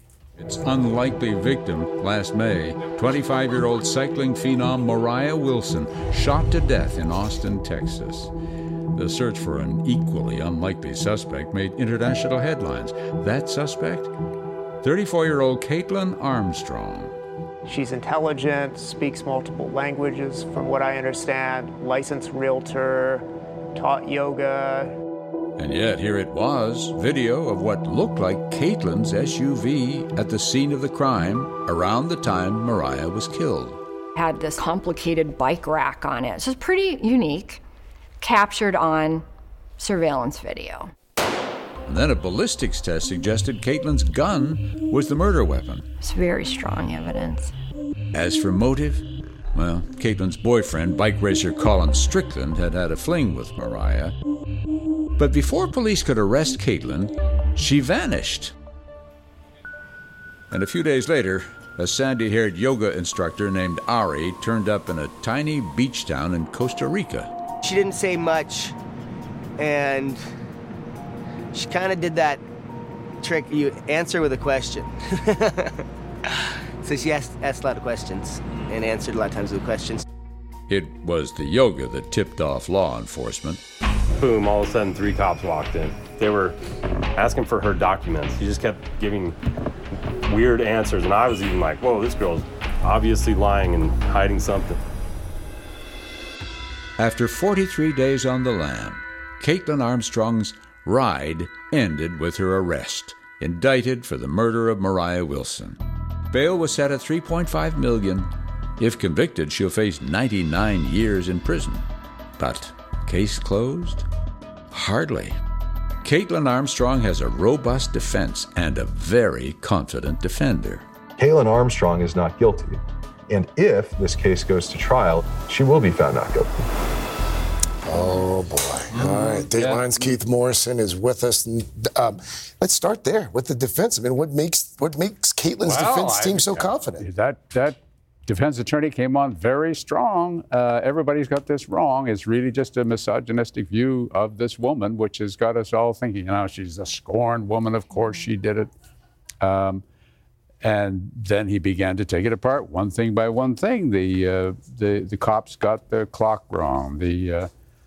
Its unlikely victim last May, 25 year old cycling phenom Moriah Wilson, shot to death in Austin, Texas. The search for an equally unlikely suspect made international headlines. That suspect? 34 year old Kaitlin Armstrong. She's intelligent, speaks multiple languages, from what I understand, licensed realtor, taught yoga. And yet, here it was video of what looked like Kaitlin's SUV at the scene of the crime around the time Moriah was killed. had this complicated bike rack on it. So it's pretty unique, captured on surveillance video. And then a ballistics test suggested Kaitlin's gun was the murder weapon. It's very strong evidence. As for motive, well, Kaitlin's boyfriend, bike racer Colin Strickland, had had a fling with Moriah. But before police could arrest Kaitlin, she vanished. And a few days later, a sandy haired yoga instructor named Ari turned up in a tiny beach town in Costa Rica. She didn't say much, and she kind of did that trick you answer with a question. so she asked, asked a lot of questions and answered a lot of times with questions. It was the yoga that tipped off law enforcement. Boom, all of a sudden, three cops walked in. They were asking for her documents. She just kept giving weird answers, and I was even like, whoa, this girl's obviously lying and hiding something. After 43 days on the lam, Kaitlin Armstrong's ride ended with her arrest, indicted for the murder of Moriah Wilson. Bail was set at 3.5 million. If convicted, she'll face 99 years in prison. But case closed? Hardly. Kaitlin Armstrong has a robust defense and a very confident defender. Kaylin Armstrong is not guilty. And if this case goes to trial, she will be found not guilty. Oh boy! All right, Dateline's Keith Morrison is with us. Um, let's start there with the defense. I mean, what makes what makes Kaitlin's Well, defense I- team so confident? That that defense attorney came on very strong. Uh, everybody's got this wrong. It's really just a misogynistic view of this woman, which has got us all thinking, you know, she's a scorned woman. Of course, she did it. Um, and then he began to take it apart, one thing by one thing. The uh, the the cops got the clock wrong. The uh,